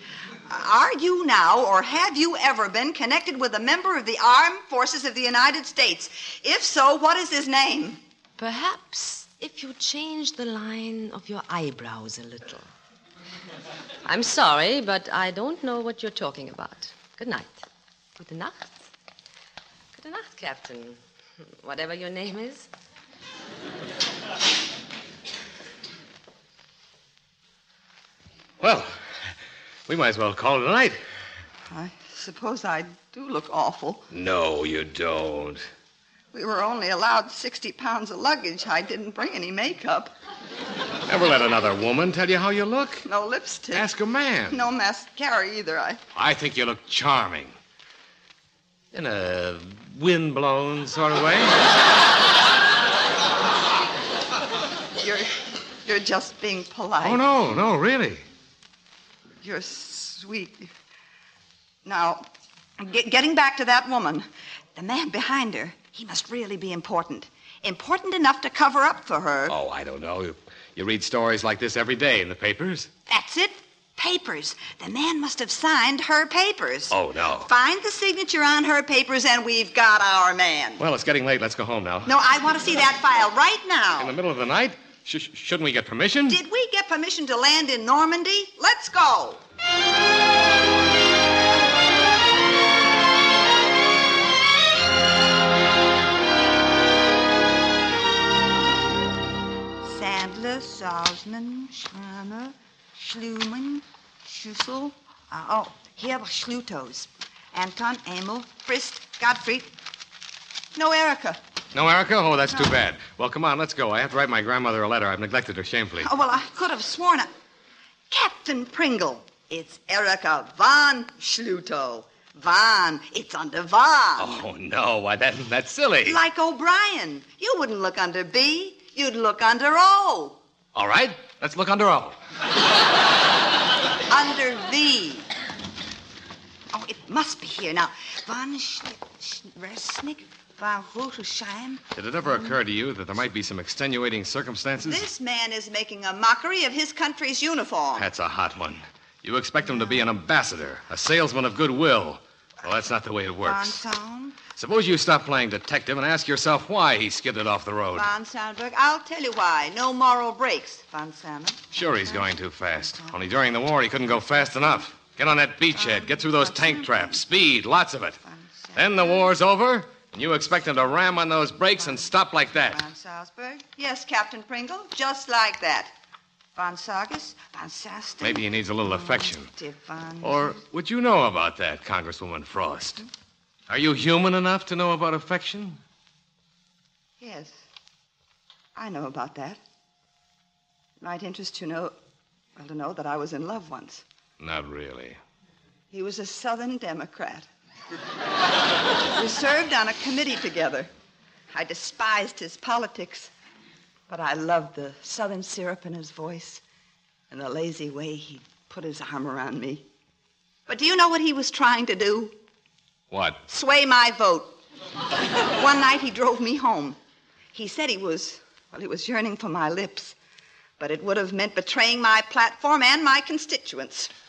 Are you now, or have you ever been connected with a member of the armed forces of the United States? If so, what is his name? Perhaps if you change the line of your eyebrows a little. I'm sorry, but I don't know what you're talking about. Good night. Gute Nacht. Gute Nacht, Captain. Whatever your name is. Well, we might as well call it a night. I suppose I do look awful. No, you don't. We were only allowed 60 pounds of luggage. I didn't bring any makeup, Ever let another woman tell you how you look? no lipstick, Ask a man. no mascara either. I I think you look charming. In a windblown sort of way. You're you're just being polite. Oh, no, no, really. You're sweet. Now, get, getting back to that woman, the man behind her, he must really be important. Important enough to cover up for her. Oh, I don't know. You, you read stories like this every day in the papers. That's it. Papers. The man must have signed her papers. Oh, no. Find the signature on her papers, and we've got our man. Well, it's getting late. Let's go home now. No, I want to see that file right now. In the middle of the night? Sh- sh- shouldn't we get permission? Did we get permission to land in Normandy? Let's go. Sandler, Salzman, Schirmer, Schlumann, Schussel. Uh, oh, here were Schlutos. Anton, Emil, Frist, Gottfried. No Erica. No, Erica? Oh, that's too bad. Well, come on, let's go. I have to write my grandmother a letter. I've neglected her shamefully. Oh, well, I could have sworn. I... Captain Pringle, it's Erica von Schluto. Von, it's under von. Oh, no. Why, that, that's silly. Like O'Brien. You wouldn't look under B, you'd look under O. All right, let's look under all. Under V. Oh, it must be here now. Von Schli- Sch- Resnick, von Rotosheim. Did it ever occur to you that there might be some extenuating circumstances? This man is making a mockery of his country's uniform. That's a hot one. You expect him to be an ambassador, a salesman of goodwill, Well, that's not the way it works. Von Suppose you stop playing detective and ask yourself why he skidded off the road. Von Sandberg, I'll tell you why. No moral breaks, Von Salmon. Sure, he's going too fast. Only during the war, he couldn't go fast enough. Get on that beachhead, get through those tank traps, speed, lots of it. Then the war's over, and you expect him to ram on those brakes and stop like that. Von Salzburg? Yes, Captain Pringle, just like that. Von Sargas, Von Sasten. Maybe he needs a little affection. Von... Or would you know about that, Congresswoman Frost? Are you human enough to know about affection? Yes. I know about that. It might interest you know, well, to know that I was in love once. Not really. He was a Southern Democrat. we served on a committee together. I despised his politics, but I loved the Southern syrup in his voice and the lazy way he put his arm around me. But do you know what he was trying to do? What? Sway my vote. One night he drove me home. He said he was, well, he was yearning for my lips, but it would have meant betraying my platform and my constituents.